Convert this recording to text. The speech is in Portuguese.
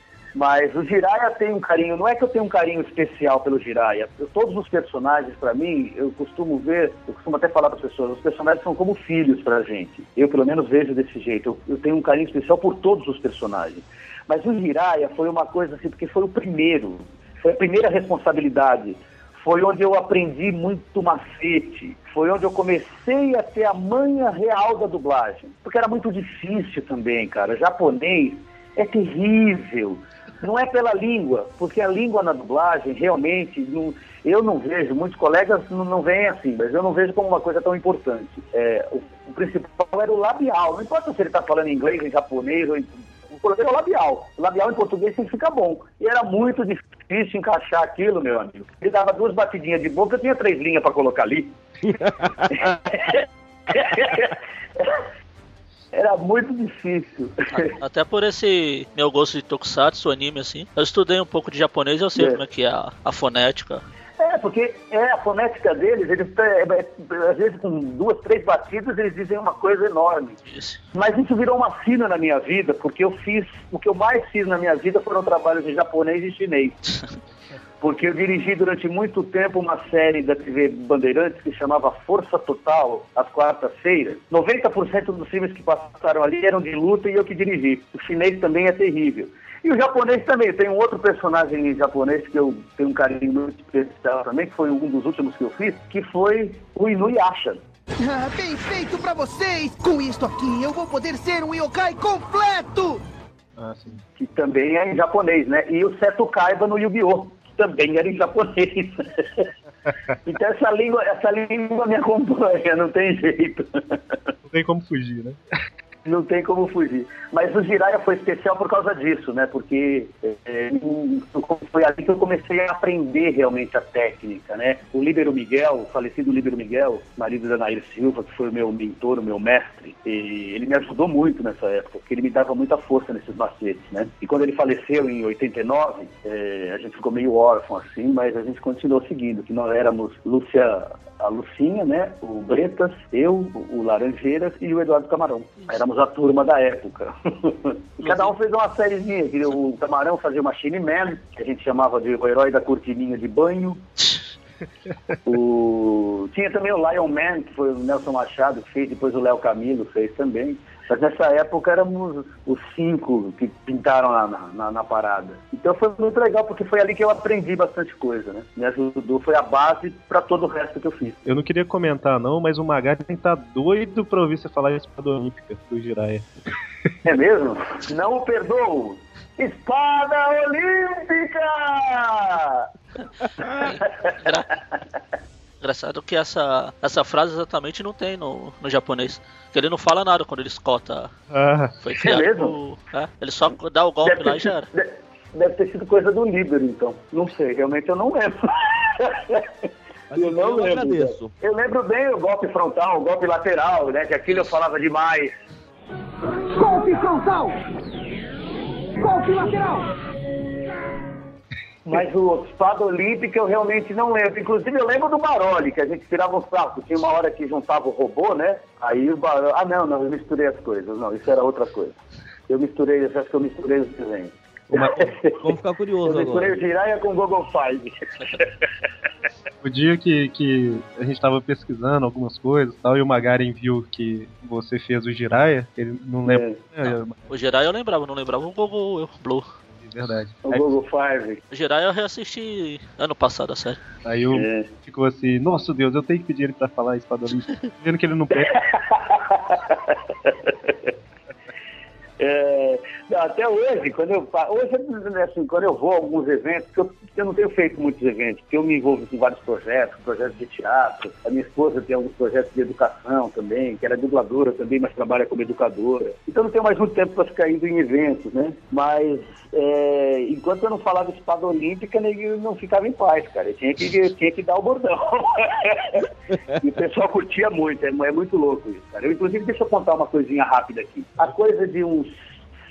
Mas o Jiraiya tem um carinho, não é que eu tenho um carinho especial pelo Jiraiya. Eu- todos os personagens, para mim, eu costumo ver, eu costumo até falar para as pessoas, os personagens são como filhos para a gente. Eu, pelo menos, vejo desse jeito. Eu, eu tenho um carinho especial por todos os personagens. Mas o Jiraiya foi uma coisa assim, porque foi o primeiro, foi a primeira responsabilidade. Foi onde eu aprendi muito macete. Foi onde eu comecei a ter a manha real da dublagem. Porque era muito difícil também, cara. Japonês É terrível. Não é pela língua, porque a língua na dublagem realmente, não, eu não vejo, muitos colegas não, não veem assim, mas eu não vejo como uma coisa tão importante. É, o, o principal era o labial, não importa se ele está falando inglês, em japonês ou em o problema é o labial. O labial em português tem que ficar bom. E era muito difícil encaixar aquilo, meu amigo. Ele dava duas batidinhas de boca, eu tinha três linhas para colocar ali. Era muito difícil. Até por esse meu gosto de tokusatsu, anime, assim. Eu estudei um pouco de japonês e eu sei É. como é que é a, a fonética. É, porque é a fonética deles, eles é, é, às vezes com duas, três batidas, eles dizem uma coisa enorme. Disse. Mas isso virou uma sina na minha vida, porque eu fiz, o que eu mais fiz na minha vida foram trabalhos de japonês e chinês. Porque eu dirigi durante muito tempo uma série da TV Bandeirantes que chamava Força Total, às quartas-feiras. 90% dos filmes que passaram ali eram de luta e eu que dirigi. O chinês também é terrível. E o japonês também. Tem um outro personagem japonês que eu tenho um carinho muito especial também, que foi um dos últimos que eu fiz, que foi o Inuyasha. Ah, bem feito pra vocês! Com isto aqui, eu vou poder ser um yokai completo! Ah, sim. que também é em japonês, né? E o Seto Kaiba no Yu-Gi-Oh! que também era em japonês. então essa língua, essa língua me acompanha, não tem jeito. Não tem como fugir, né? Não tem como fugir. Mas o Jiraiya foi especial por causa disso, né? Porque é, foi ali que eu comecei a aprender realmente a técnica, né? O Líbero Miguel, o falecido Líbero Miguel, marido da Nair Silva, que foi meu mentor, meu mestre, ele me ajudou muito nessa época, porque ele me dava muita força nesses macetes, né? E quando ele faleceu em 89, é, a gente ficou meio órfão assim, mas a gente continuou seguindo, que nós éramos Lúcia a Lucinha, né? O Bretas, eu, o Laranjeiras e o Eduardo Camarão. Éramos a turma da época. e cada um fez uma sériezinha. O Camarão fazia o Machine Man, que a gente chamava de o herói da cortininha de banho. O... Tinha também o Lion Man, que foi o Nelson Machado que fez, depois o Léo Camilo fez também. Mas nessa época éramos os cinco que pintaram na, na, na parada. Então foi muito legal, porque foi ali que eu aprendi bastante coisa, né? Me ajudou, foi a base para todo o resto que eu fiz. Eu não queria comentar não, mas o Magari tá doido pra ouvir você falar a espada olímpica do Jiraiya. É mesmo? Não o perdoo! Espada Olímpica! Engraçado que essa, essa frase exatamente não tem no, no japonês. Que ele não fala nada quando ele escota. Ah, Foi criado mesmo? por- é, ele só dá o golpe Deve lá e já era. sido, de- deve ter sido coisa do Líbero, então. Não sei, realmente eu não lembro. Assim, eu não eu lembro. agradeço. Eu lembro bem o golpe frontal, o golpe lateral, né? Que aquilo eu falava demais. Golpe frontal! Golpe lateral! Mas o espada olímpica eu realmente não lembro. Inclusive eu lembro do Baroli, que a gente tirava um saco. Tinha uma hora que juntava o robô, né? Aí o Baroli. Ah, não, não, eu misturei as coisas. Não, isso era outra coisa. Eu misturei, eu acho que eu misturei os desenhos. Vamos ficar curiosos Eu misturei agora. o Jiraiya com o Google Five. o dia que, que a gente tava pesquisando algumas coisas e tal, e o Magaren viu que você fez o Jiraiya, ele não lembra. É, O Jirai eu lembrava, não lembrava o Gogo Blue. Verdade. O Aí, Google Five. Jirai eu reassisti ano passado a série. aí eu É. ficou assim, nossa Deus, eu tenho que pedir ele pra falar a espada olímpica. Vendo que ele não pega. É, até hoje, quando eu hoje assim, quando eu vou a alguns eventos, eu, eu não tenho feito muitos eventos, porque eu me envolvo com vários projetos, projetos de teatro, a minha esposa tem alguns projetos de educação também, que ela é dubladora também, mas trabalha como educadora. Então não tenho mais muito tempo para ficar indo em eventos, né? Mas é, enquanto eu não falava espada olímpica, eu não ficava em paz, cara. Eu tinha que, eu tinha que dar o bordão. e o pessoal curtia muito, é, é muito louco isso, cara. Eu, inclusive, deixa eu contar uma coisinha rápida aqui. A coisa de uns